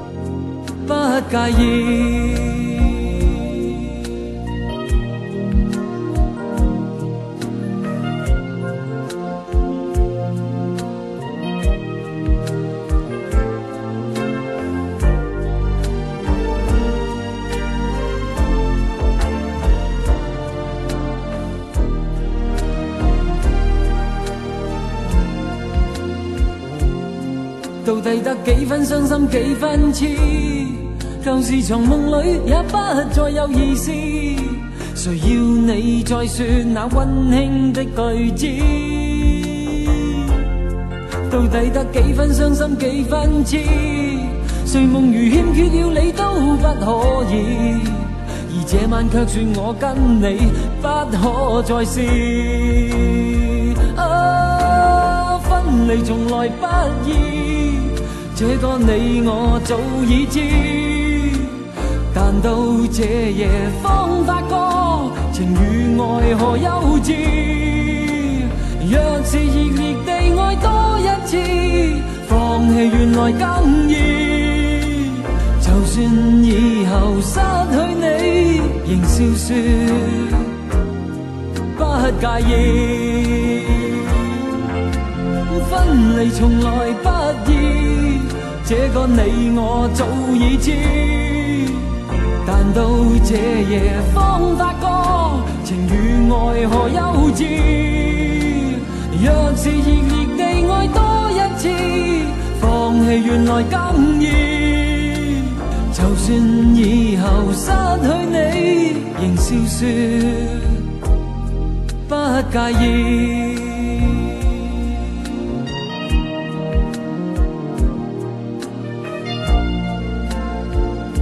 不介意。到底得几分伤心几分痴，旧时藏梦里也不再有意思。谁要你再说那温馨的句子？到底得几分伤心几分痴？睡梦如欠缺了你都不可以，而这晚却说我跟你不可再试。啊，分离从来不易。这个你我早已知，但到这夜方发觉情与爱何幼稚。若是热烈地爱多一次，放弃原来更易。就算以后失去你，仍笑说不介意。分离从来不。这个你我早已知，但到这夜方发觉情与爱何幼稚。若是热烈地爱多一次，放弃原来更易。就算以后失去你，仍笑说不介意。